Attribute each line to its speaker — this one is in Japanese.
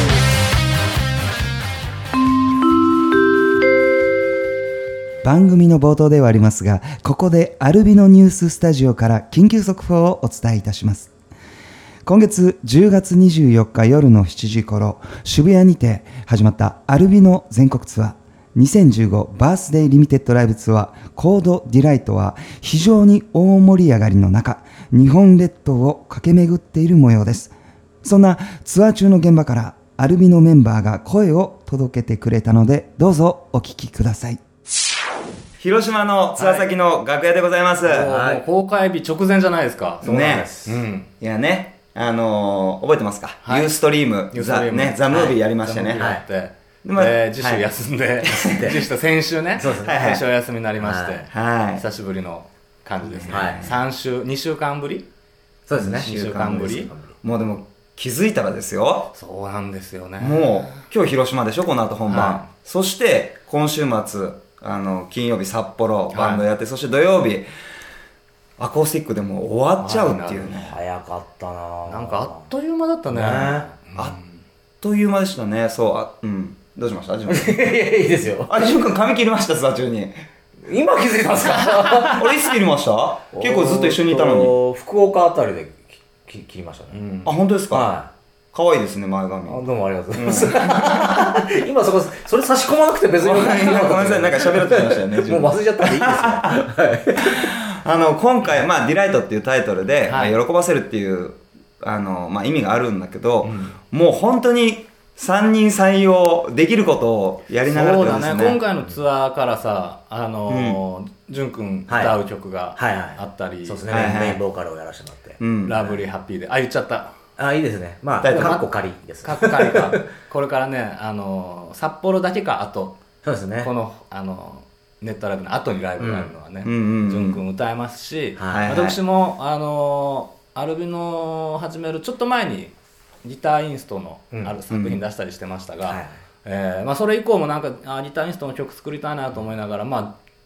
Speaker 1: 番組の冒頭ではありますがここでアルビのニューススタジオから緊急速報をお伝えいたします今月10月24日夜の7時頃渋谷にて始まったアルビの全国ツアー2015バースデーリミテッドライブツアーコードディライトは非常に大盛り上がりの中日本列島を駆け巡っている模様ですそんなツアー中の現場からアルビのメンバーが声を届けてくれたのでどうぞお聞きください広島のツアー先の楽屋でございます、
Speaker 2: もう公開日直前じゃないですか。
Speaker 1: そうなんです
Speaker 2: うん。
Speaker 1: いやね、あのー覚えてますか、
Speaker 2: はい
Speaker 1: ユーストリーム、
Speaker 2: ユース
Speaker 1: ザ
Speaker 2: トリーム
Speaker 1: ね、ザ・ムービーやりましたね。
Speaker 2: はい
Speaker 1: は
Speaker 2: や
Speaker 1: い
Speaker 2: って。で
Speaker 1: まあ
Speaker 2: えー次週休ん で、 次週先週ね、
Speaker 1: そうですね
Speaker 2: 先週お休みになりまして、
Speaker 1: はい
Speaker 2: 久しぶりの感じですね。
Speaker 3: はい
Speaker 2: 3週、2週間ぶり
Speaker 3: そうですね。
Speaker 2: 二週間ぶり
Speaker 1: もうでも、気づいたらですよ、
Speaker 2: そうなんですよね。
Speaker 1: もう、今日広島でしょ、この後本番。
Speaker 2: は
Speaker 1: そして、今週末、あの、金曜日札幌
Speaker 2: い
Speaker 1: バンドやって、そして土曜日、アコースティックでもう終わっちゃうっていうね。
Speaker 3: 早かったなぁ
Speaker 2: なんかあっという間だったね。
Speaker 1: ねあっという間でしたね、そう、あ、うん。どうしましたアジュン君。
Speaker 3: いやいやいいですよ。
Speaker 1: アジュン君髪切りました、ツアー中に。
Speaker 3: 今気づいたんですか
Speaker 1: 俺いつ切りました結構ずっと一緒にいたのに。
Speaker 3: に。福岡あたりできき切りましたね。
Speaker 1: あ、本当ですか、
Speaker 3: は
Speaker 1: 可愛いですね、前
Speaker 3: い。
Speaker 1: 髪。
Speaker 3: あどうもありがとうございます。 今そこ、それ差し込まなくて別に
Speaker 1: ごめんなさい、なんか喋られてましたよね。自 分
Speaker 3: もう忘れちゃったんでいいですよ。
Speaker 1: あの、今回、まあ、ディライトっていうタイトルで、
Speaker 2: はい
Speaker 1: まあ喜ばせるっていう、あの、まあ、意味があるんだけど、もう本当に3人採用できることをやりながら
Speaker 2: そ
Speaker 1: っ
Speaker 2: う
Speaker 1: てこと
Speaker 2: だ
Speaker 1: で
Speaker 2: ね
Speaker 1: すね。
Speaker 2: 今回のツアーからさ、あのー、淳くん歌う曲が
Speaker 3: はいはい。
Speaker 2: あったり
Speaker 3: そう、ですね。
Speaker 1: はいはい
Speaker 3: メインボーカルをやらせてもらって。
Speaker 1: うん。
Speaker 2: ラブリーハッピーで、あ、言っちゃった。
Speaker 3: あ、いいですね。まあ、
Speaker 1: タイトル
Speaker 3: かっこ仮です。
Speaker 2: 各回がこれからねあの札幌だけかあと
Speaker 3: そうですね
Speaker 2: こ。のあのネットライブの後にライブがあるのはね
Speaker 1: うんうんうんうん
Speaker 2: ジュン君歌えますし、
Speaker 3: はい
Speaker 1: はい
Speaker 2: 私もあのアルビノを始めるちょっと前にギターインストの
Speaker 3: うん
Speaker 2: ある作品出したりしてましたが、
Speaker 3: はい
Speaker 2: えーまあ、それ以降もなんかあギターインストの曲作りたいなと思いながら、まあ、